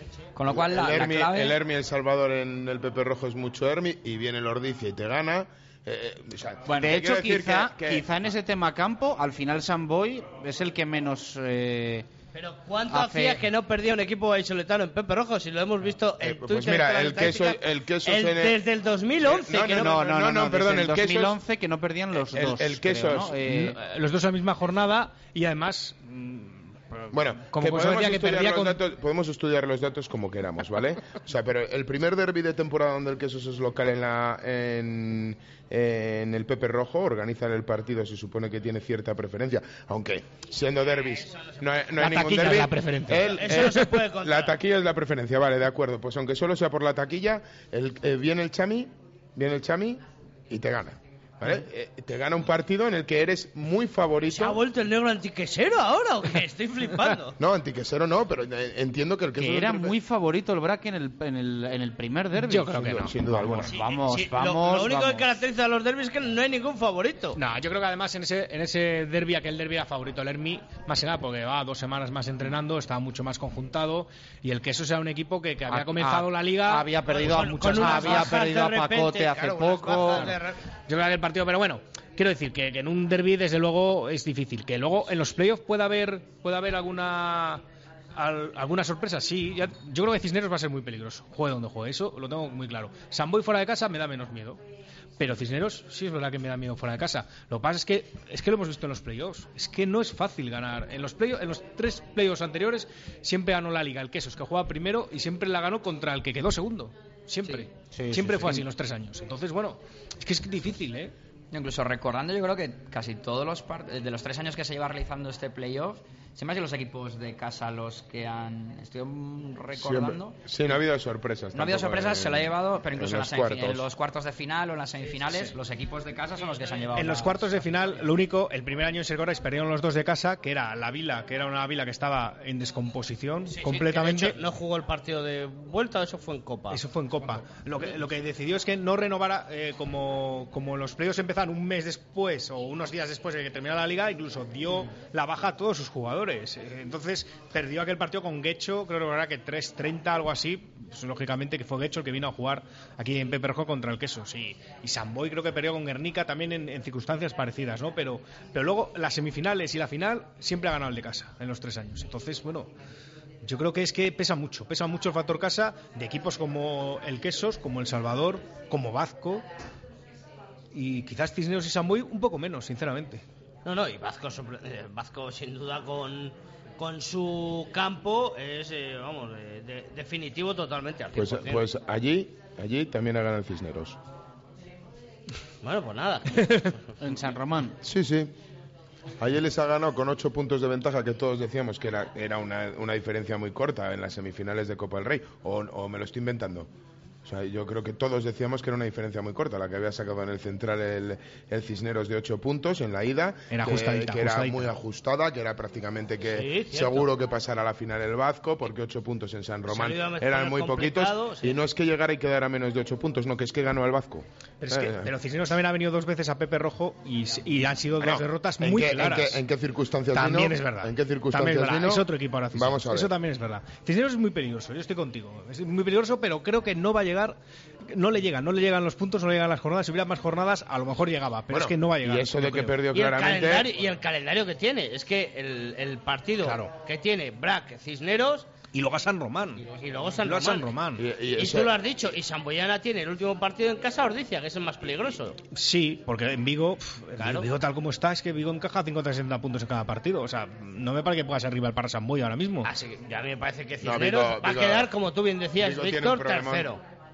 Con lo cual la, el, la Hermi, clave... el Hermi El Salvador en el Pepe Rojo es mucho Hermi y viene el Ordicia y te gana. Eh, eh, o sea, de hecho, quizá, que- que- quizá en ese tema campo, al final Samboy es el que menos... eh, Pero ¿cuánto Hace- hacía que no perdía un equipo vallisoletano en Pepe Rojo? Si lo hemos visto en Eh, pues Twitter. mira, el queso- el queso el- se desde el 2011 No, que no, no, no, no, no, perdón, desde el queso es- 2011 que no perdían los el- dos. el queso creo, es- ¿no? Eh, Eh, los dos en la misma jornada y además mm, Bueno, como que podemos, decía estudiar los con- datos, podemos estudiar los datos como queramos, ¿vale? O sea, pero el primer derby de temporada donde el Quesos es local en, la, en, en el Pepe Rojo, organizan el partido, se supone que tiene cierta preferencia, aunque siendo derbis no hay, no hay La ningún taquilla es la preferencia. el- Eso el- no se puede contar. La taquilla es la preferencia, vale, de acuerdo. Pues aunque solo sea por la taquilla, el, eh, viene el Chami, viene el Chami y te gana. ¿Vale? Eh, te gana un partido en el que eres muy favorito. ¿Se ha vuelto el negro antiquesero ahora o qué? Estoy flipando. No, antiquesero no, pero entiendo que el Que era muy favorito el Braque en el, en el, en el primer derby. Yo creo que Sin duda- no. sin duda alguna. Vamos, Sí, vamos, sí, lo- vamos. Lo, único vamos. que caracteriza a los derbis es que no hay ningún favorito. No, yo creo que además en ese, en ese derby, aquel derby era favorito el Hermi, más que nada porque va dos semanas más entrenando, estaba mucho más conjuntado y el queso era un equipo que, que había Ha- comenzado ha- la liga. Había perdido Con- a muchos, había perdido a repente, Pacote hace claro, poco. Yo creo que el partido, pero bueno, quiero decir que, que en un derby desde luego es difícil. Que luego en los playoffs pueda haber, puede haber alguna al- alguna sorpresa, sí. Ya- yo creo que Cisneros va a ser muy peligroso. Juegue donde juegue, eso lo tengo muy claro. Samboy fuera de casa me da menos miedo. Pero Cisneros sí es verdad que me da miedo fuera de casa. Lo que pasa es que es que lo hemos visto en los playoffs. Es que no es fácil ganar. En los play en los tres playoffs anteriores siempre ganó la liga el Quesos, que jugaba primero y siempre la ganó contra el que quedó segundo. Siempre. Sí, sí, siempre sí, fue sí. así en los tres años. Entonces, bueno, es que es difícil, ¿eh? Incluso recordando, yo creo que casi todos los de los tres años que se lleva realizando este playoff, siempre han sido los equipos de casa los que han. Estoy recordando. Siempre- Sí, no ha habido sorpresas. No ha habido sorpresas, en- se lo ha llevado, pero incluso en, los las cuartos. en los cuartos de final o en las semifinales, los equipos de casa son los que se han llevado. En los cuartos de final, lo único, el primer año en Sergorais perdieron los dos de casa, que era la Vila, que era una Vila que estaba en descomposición Sí, completamente. que de hecho no jugó el partido de vuelta, eso fue en Copa. Eso fue en Copa. Lo que, lo que decidió es que no renovara, eh, como, como los playoffs empezaron un mes después o unos días después de que terminara la liga, incluso dio la baja a todos sus jugadores. Eh, Entonces perdió aquel partido con Guecho, creo que era que 3-30, algo así. Pues, lógicamente que fue Guecho el que vino a jugar aquí en Peperjo contra el Quesos. Y, Samboy creo que perdió con Guernica también en, circunstancias parecidas, ¿no? Pero, pero luego las semifinales y la final siempre ha ganado el de casa en los tres años. Entonces, bueno. Yo creo que es que pesa mucho, pesa mucho el factor casa de equipos como el Quesos, como el Salvador, como Vazco y quizás Cisneros y Samboy un poco menos, sinceramente. No, no, y Vasco, eh, Vasco sin duda con, con su campo es, eh, vamos, eh, de- definitivo totalmente al 100%. Pues, pues allí, allí también ha ganado el Cisneros. Bueno, pues nada. En San Román. Sí, sí. Ayer les ha ganado con ocho puntos de ventaja, que todos decíamos que era, era una, una diferencia muy corta en las semifinales de Copa del Rey. O, o me lo estoy inventando. O sea, yo creo que todos decíamos que era una diferencia muy corta, la que había sacado en el central el, el Cisneros de ocho puntos en la ida. Era que, ajustadita, que era ajustadita. muy ajustada, que era prácticamente que Sí, seguro que pasara a la final el Vasco, porque ocho puntos en San Román eran muy poquitos. sí. Y no es que llegara y quedara menos de ocho puntos, no, que es que ganó el Vasco. Pero, es que, Eh, pero Cisneros también ha venido dos veces a Pepe Rojo y, y han sido dos derrotas ¿en muy qué- en claras. qué- ¿En qué circunstancias También vino? es verdad. ¿En qué También circunstancias es verdad. vino? Es otro equipo ahora Cisneros. Vamos a ver. Eso también es verdad. Cisneros es muy peligroso, yo estoy contigo. Es muy peligroso, pero creo que no va a llegar. No le llegan, no le llegan los puntos, no le llegan las jornadas. Si hubiera más jornadas, a lo mejor llegaba, pero Bueno, es que no va a llegar. Y eso de que creo. perdió y, el claramente. calendario, y el calendario que tiene. Es que el, el partido Claro. que tiene Brac, Cisneros Y luego a San Román. y luego San Román. San Román. Y- y Y, ese- tú lo has dicho, y Samboyana tiene el último partido en casa, Ordicia, que es el más peligroso. Sí, porque en Vigo, Claro. Vigo tal como está, es que Vigo encaja 50-60 puntos en cada partido. O sea, no me parece que pueda ser rival para San Boy ahora mismo. Así que ya me parece que No, Cisneros Vigo- va a quedar, como tú bien decías, Víctor, tercero.